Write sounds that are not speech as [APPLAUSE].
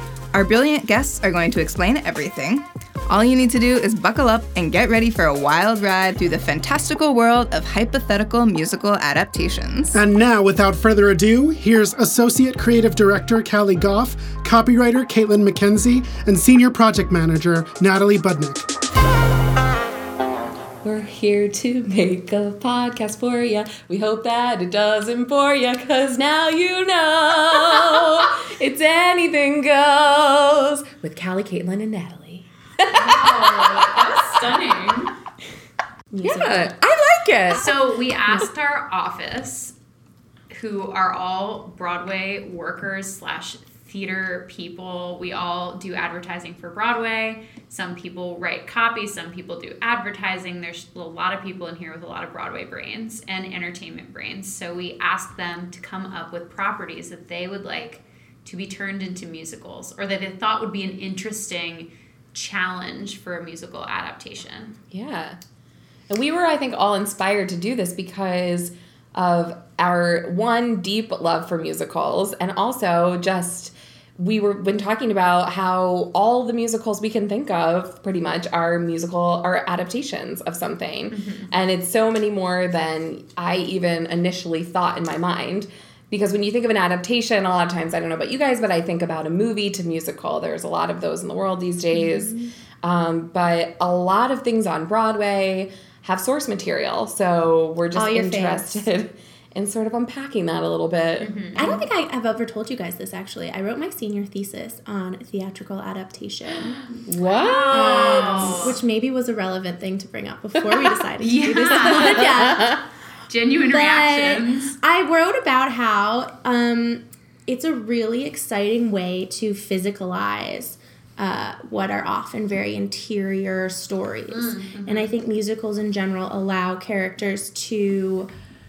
Our brilliant guests are going to explain everything. All you need to do is buckle up and get ready for a wild ride through the fantastical world of hypothetical musical adaptations. And now, without further ado, here's Associate Creative Director Callie Goff, copywriter Caitlin McKenzie, and Senior Project Manager Natalie Budnick. We're here to make a podcast for you. We hope that it doesn't bore you, cause now you [LAUGHS] know it's anything goes with Callie, Caitlin, and Natalie. stunning. Yeah, I like it. So we asked our office, who are all Broadway workers slash theater people. We all do advertising for Broadway. Some people write copy. Some people do advertising. There's a lot of people in here with a lot of Broadway brains and entertainment brains. So we asked them to come up with properties that they would like to be turned into musicals, or that they thought would be an interesting challenge for a musical adaptation. Yeah. And we were, I think, all inspired to do this because of our one deep love for musicals and also just we were been talking about how all the musicals we can think of pretty much are musical are adaptations of something and it's so many more than i even initially thought in my mind because when you think of an adaptation a lot of times i don't know about you guys but i think about a movie to musical there's a lot of those in the world these days Mm-hmm. um, but a lot of things on broadway have source material so we're just All your faves. interested [LAUGHS] in sort of unpacking that a little bit I don't think I have ever told you guys this actually. I wrote my senior thesis on theatrical adaptation, um, wow which maybe was a relevant thing to bring up before we decided to do this podcast. Genuine But reactions. I wrote about how um, it's a really exciting way to physicalize uh, what are often very interior stories. And I think musicals in general allow characters to